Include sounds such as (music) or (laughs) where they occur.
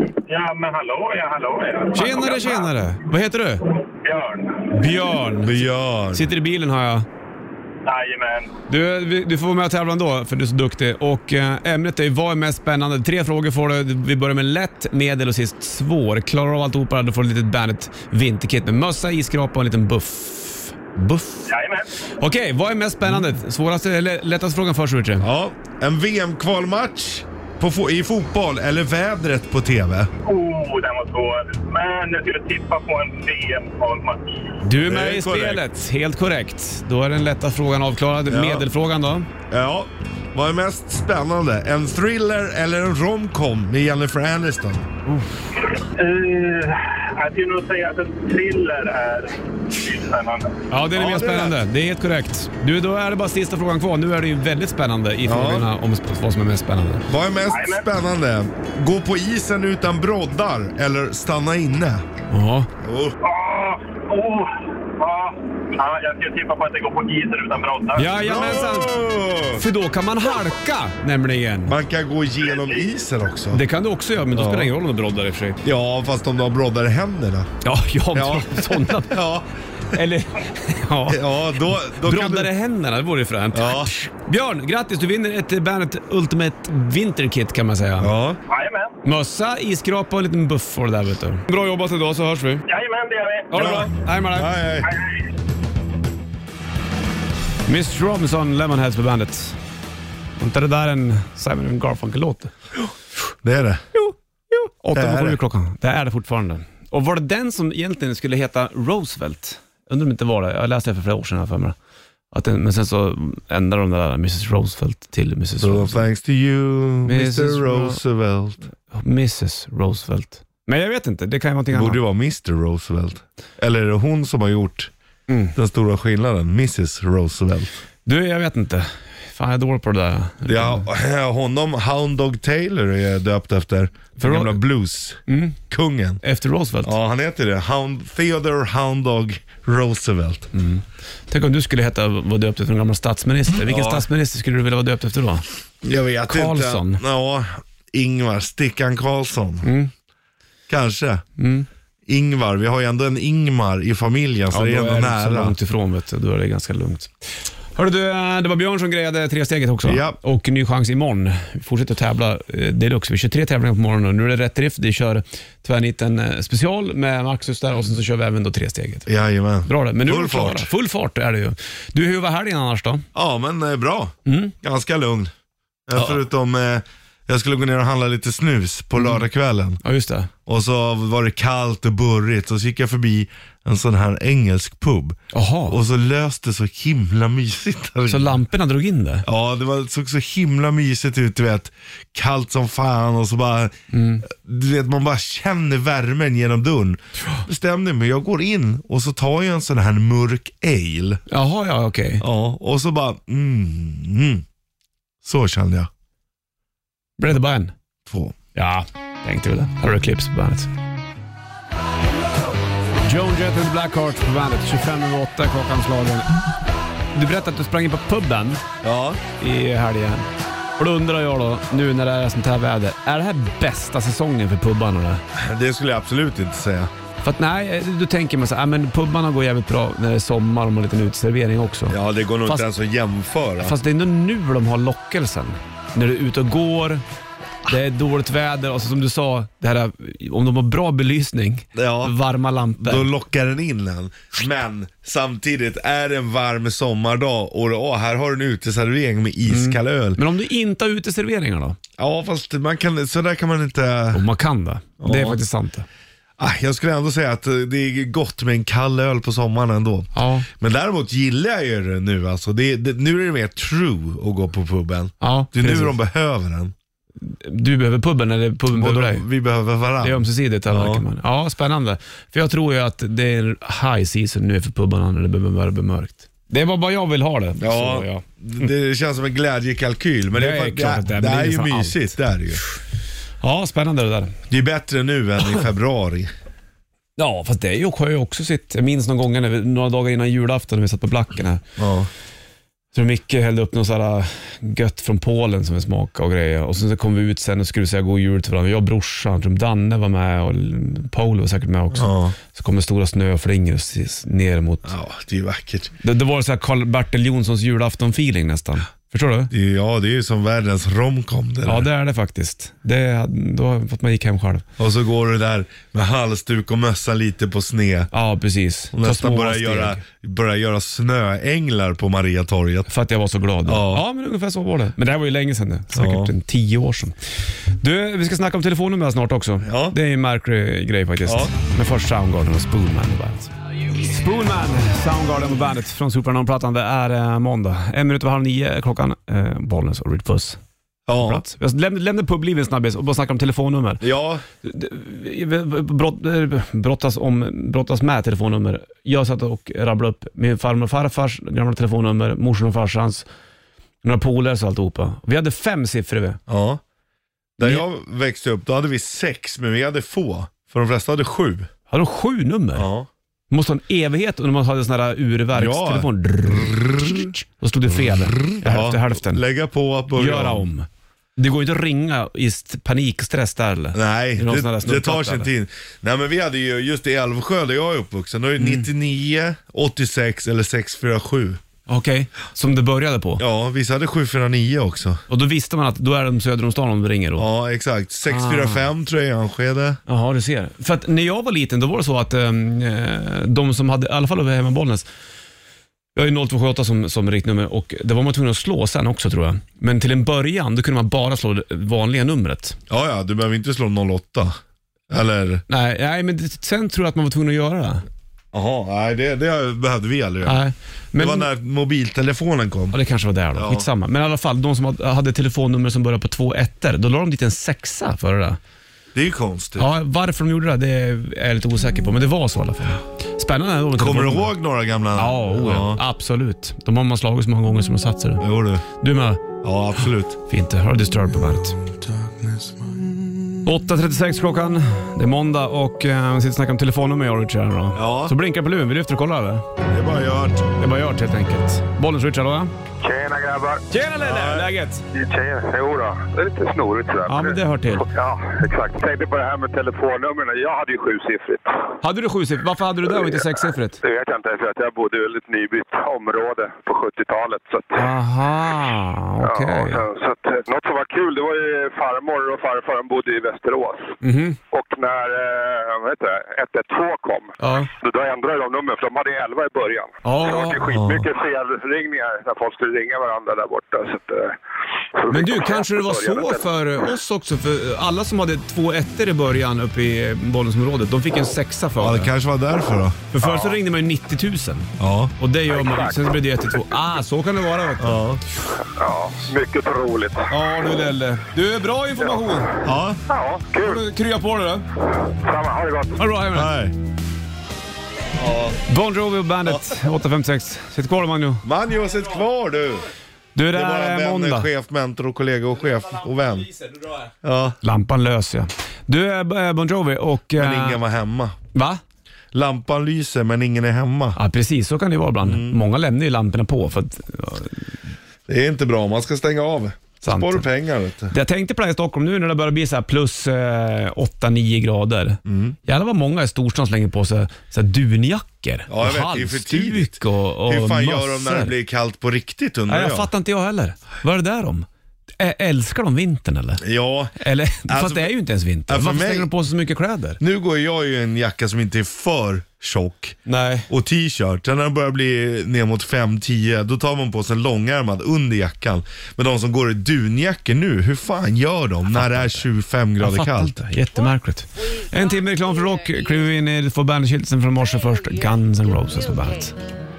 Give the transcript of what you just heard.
Ja, men hallå ja, hallå ja. Tjenare, tjenare! Vad heter du? Björn. Björn. Björn. Sitter i bilen har jag. Jajamän. Du, vi- du får vara med och tävla ändå, för du är så duktig. Och eh, ämnet är vad är mest spännande? Tre frågor får du. Vi börjar med lätt, medel och sist svår. Klarar du av alltihopa då får du ett litet Bandet vinterkit med mössa, isskrapa och en liten buff. Buff? Jajamän. Okej, vad är mest spännande? Svåraste eller lättaste frågan först, Richard. Ja, en VM-kvalmatch på fo- i fotboll eller vädret på TV? Oh, den var svår. Men jag skulle tippa på en VM-kvalmatch. Du är Det med är i korrekt. spelet, helt korrekt. Då är den lätta frågan avklarad. Ja. Medelfrågan då? Ja, vad är mest spännande? En thriller eller en romcom med Jennifer Aniston? Uh, jag skulle nog säga att en thriller är lite spännande. Ja, den är Ja, mer det är spännande. Det är helt korrekt. Du, då är det bara sista frågan kvar. Nu är det ju väldigt spännande i frågorna om sp- vad som är mest spännande. Vad är mest Jajamän. spännande? Gå på isen utan broddar eller stanna inne? Ja. Oh. Ah, Åh, oh, åh, ja. Ja, jag skulle tippa på att det går på isen utan broddar. Jajamensan! Oh. För då kan man halka nämligen. Man kan gå igenom isen också. Det kan du också göra, men då Ja. spelar det ingen roll om du broddar i och för sig. Ja, fast om du har broddar i händerna. Ja, ja, Ja. sådana. Ja, (laughs) Eller, ja. ja då, då kan Broddar i du... händerna, det vore ju fränt. Ja. Björn, grattis! Du vinner ett Bandet Ultimate Winter Kit kan man säga. Ja. Jajamän. Mössa, isskrapa och en liten buff får du där vet du. Bra jobbat idag så hörs vi. Jajamän, det gör vi. Ha det bra! Hej med dig! Nej, nej. Mr Robinson, Lemonheads på bandet. Var inte det där en Simon and Garfunkel-låt? Det är det. Jo, jo. Åtta Det är över sju det. klockan. Det är det fortfarande. Och var det den som egentligen skulle heta Roosevelt? Undrar om det inte var det. Jag läste det för flera år sedan här för mig. Att den, men sen så ändrade de det där Mrs Roosevelt till Mrs So Roosevelt. thanks to you, Mrs. Mr Roosevelt. Mrs Roosevelt. Men jag vet inte, det kan ju vara någonting Det borde ju annat. vara Mr Roosevelt. Eller är det hon som har gjort den stora skillnaden? Mrs Roosevelt. Du, jag vet inte. Fan, jag är dålig på det där. (laughs) Ja, honom, Hound Dog Taylor, är döpt efter. Den gamla blueskungen. Efter Roosevelt. Ja, han heter det. Hound, Theodore Hound Dog Roosevelt. Tänk om du skulle heta, vara döpt efter en gammal statsminister. Vilken Ja. statsminister skulle du vilja vara döpt efter då? Jag vet Karlsson. Mm. inte. Ja, Ingvar, Stickan Karlsson. Kanske. Ingvar, vi har ju ändå en Ingmar i familjen, så det är då är ändå det inte så nära. långt ifrån vet du. Då är det ganska lugnt. Hörru du, eh, det var Björn som grejade tresteget också. Ja. Och ny chans imorgon. Vi fortsätter att tävla eh, deluxe. Vi kör tre tävlingar på morgonen och nu är det rätt riff. Vi kör tvärniten eh, special med Maxus där och sen så kör vi även då tresteget. Jajamän. Bra det. Men nu är Full vi klara. fart. Full fart är det ju. Du, hur var helgen annars då? Ja, men eh, bra. Mm. Ganska lugn. Eh, Förutom, eh, jag skulle gå ner och handla lite snus på Mm. lördagskvällen. Ja, just det. Och så var det kallt och burrigt och så gick jag förbi en sån här engelsk pub. Jaha. Och så löste det så himla mysigt där Så inne. lamporna drog in det? Ja, det var, såg så himla mysigt ut, du vet. Kallt som fan och så bara, du vet man bara känner värmen genom dörren. Bestämde mig, jag går in och så tar jag en sån här mörk ale. Jaha, ja okej. Ja, och så bara, mm, mm. Så kände jag. Bread the band. Två. Ja, tänkte väl det. Här har du Clips på bandet. Joan Jett and the Blackhearts på bandet. 25 över 8 klockan slagen. Du berättade att du sprang in på puben Ja. i helgen. Och då undrar jag då, nu när det är sånt här väder, är det här bästa säsongen för pubarna då? Det skulle jag absolut inte säga. För att nej, då tänker man så här, "Ah, men pubarna går jävligt bra när det är sommar och man har en liten uteservering också. Ja, det går nog Fast- inte ens att jämföra. Fast det är ändå nu de har lockelsen. När du är ute och går, det är dåligt väder och så som du sa, det här, om de har bra belysning, Ja. varma lampor. Då lockar den in en. Men samtidigt, är det en varm sommardag och ja, här har du en uteservering med iskall öl. Men om du inte har uteserveringar då? Ja, fast man kan, så där kan man inte... Och man kan det. Det är Ja. faktiskt sant det. Ah, jag skulle ändå säga att eh, det är gott med en kall öl på sommaren ändå. Ja. Men däremot gillar jag ju det nu alltså. Det, det, nu är det mer true att gå på puben. Ja, Det är nu precis. de behöver den. Du behöver puben eller puben behöver dig. Vi behöver Det är varandra. ömsesidigt. Ja. Ja. Man. ja, spännande. För jag tror ju att det är high season nu för pubarna när det börjar bli mörkt. Det var bara jag vill ha det. Ja, Så, ja. det känns som en glädjekalkyl. Men det, Det är är, klart att det, det är, det, men det är är ju nästan allt. mysigt. Det är det ju. ja, spännande det där. Det är bättre nu än i februari. (laughs) Ja, fast det är ju- har ju också sitt... Jag minns någon gång, när vi, några dagar innan julafton, när vi satt på Blacken här. Ja. tror Micke hällde upp något sådär äh, gött från Polen som vi smakade och grejer. Och sen så kom vi ut sen och skulle säga god jul till varandra. Jag och brorsan, jag tror Danne var med och Paul var säkert med också. Ja. Så kom det stora snöflingor s- ner mot... Ja, det är ju vackert. Det, det var så här Karl-Bertil Jonssons julafton-feeling nästan. Förstår du? Det är, ja, det är ju som världens romcom det Ja, där. det är det faktiskt. Det, då har jag fått man gick hem själv. Och så går du där med halsduk och mössa lite på sned. Ja, precis. Och Ta nästan små börjar steg. göra, börjar göra snöänglar på Mariatorget. För att jag var så glad. då. Ja. ja, men ungefär så var det. Men det här var ju länge sedan nu. Säkert Ja. en tio år sedan. Du, vi ska snacka om telefonnummer snart också. Ja. Det är en märklig grej faktiskt. Ja. Men först Soundgarden och Spoonman på bandet. Spoonman, Soundgarden på bandet från Supernon-plattan. Det är eh, måndag. En minut över halv nio är klockan. Eh, Bollnäs och Red Puss. Ja. Plats. Jag lämnar lämna publiven snabbis och bara snacka om telefonnummer. Ja, Brott, eh, brottas, om, brottas med telefonnummer. Jag satt och rabblade upp min farmor och farfars gamla telefonnummer, morsan och farsans, några polares och alltihopa. Vi hade fem siffror. Vi. ja. Där Ni- jag växte upp, då hade vi sex, men vi hade få. För de flesta hade sju. Hade de sju nummer? Ja. Det måste ha en evighet och man hade sån här urverkstelefon. Ja. Då stod det fel. Hälften, hälften. Lägga på att börja Göra om. Det går inte att ringa i st- panik, stress där eller? Nej, Det är någon sån det, här det, tar snuttplatta, sin eller? tid. Nej men vi hade ju, just i Älvsjö där jag är uppvuxen, då är det Mm. 99, 86 eller 647. Okej, som det började på. Ja, vissa hade 749 också. Och då visste man att då är de söder om stan om du ringer då. Ja, Ah. exakt. 645 tror jag i Enskede. Jaha, du ser. För att när jag var liten, då var det så att eh, de som hade, i alla fall över hemma i Bollnäs, jag har ju 0278 som, som riktnummer och det var man tvungen att slå sen också tror jag. Men till en början, då kunde man bara slå det vanliga numret. Ja, ja, du behöver inte slå 08. Eller? Nej, nej men det- sen tror jag att man var tvungen att göra det. Jaha, nej det, det behövde vi aldrig göra. Nej, men, Det var när mobiltelefonen kom. Ja, det kanske var där då. Ja. Skitsamma. Men i alla fall, de som hade- hade telefonnummer som började på två ettor, då la de dit en sexa för det där. Det är ju konstigt. Ja, varför de gjorde det, det är jag lite osäker på, men det var så i alla fall. Spännande ändå med Kommer du telefonnummer. ihåg några gamla? Ja, oh, ja. absolut. De har man slagit så många gånger som de satt sig. Jo du. Du med. Ja, absolut. Fint. Hör Disturbed på bandet. 8.36 klockan. Det är måndag och eh, vi sitter och snackar om telefonnummer i Richard. här då. Ja. Så blinkar på luren. Vill du efter och kolla eller? Det är bara gjort. Det är bara gjort helt enkelt. Bollens Richard då? ja? Tjena grabbar! Tjena Lelle! Läget? Tjena, jodå. Det är lite snorigt sådär. Ja, men det hör till. Ja, exakt. Tänkte på det här med telefonnumren. Jag hade ju sjusiffrigt. Hade du sjusiffrigt? Varför hade du det och inte sexsiffrigt? Det vet jag inte, för att jag bodde i ett nybytt område på 70-talet. Så att, Aha, okej. Ja, och sen, så att, eh, något som var kul, det var ju farmor och farfar, de bodde i Västerås. Mhm. Och när eh, vad heter det, 112 kom, Ja. då, då ändrade de numren, för de hade 11 i början. Ja, så det var ja, ju skitmycket felringningar när folk skulle ringa varandra där borta. Så att, eh, så Men fick du, de kanske det var börja så med det. för oss också? För alla som hade två ettor i början uppe i Bollensområdet, de fick en sexa för Ja, det kanske var därför då. För förr så ringde man ju 90 000. Ja. Och det gör man. Exakt. Sen så blir det 112. Ah, så kan det vara. Vet du. Ja. Ja, mycket roligt. du Lelle. Du, bra information. Ja, Ja, kul. Du, Krya på dig då. Ha Samma, ha det gott. det bra, hej med dig. nej. Bon Jovi och Bandet 856. Sitt kvar Magnus. Man, jag har sett kvar du. Du, det, Det är bara är vän, måndag. chef, mentor och kollega och chef och vän. Ja, Lampan lös ja. Du, eh, Bon Jovi och... eh, men ingen var hemma. Va? Lampan lyser men ingen är hemma. Ja, precis. Så kan det vara ibland. Mm. Många lämnar ju lamporna på för att... Ja, Det är inte bra, man ska stänga av. Sant. Spar du pengar vet du. Jag tänkte på det här i Stockholm nu när det börjar bli så här plus eh, 8-9 grader. Mm. Jävlar vad många i storstan slänger på sig så här dunjackor Ja, jag och vet, det är för tidigt. halsduk och, och Hur fan gör de mössor. när det blir kallt på riktigt undrar Nej, jag fattar inte jag heller. Vad är det där om? Ä- Älskar de vintern eller? Ja, eller (laughs) fast det är ju inte ens vinter. alltså, Varför mig- slänger de på sig så mycket kläder? nu går jag ju i en jacka som inte är för tjock. Nej. Och t-shirt. Sen när det börjar bli ner mot 5-10, då tar man på sig en långärmad under jackan. Men de som går i dunjackor nu, hur fan gör de när det är 25 Jag grader fattar kallt? inte. Jättemärkligt. En timme reklam för rock kliver vi in i. Du får bandet-kiltsen från morse först. Guns N' Roses på bandet.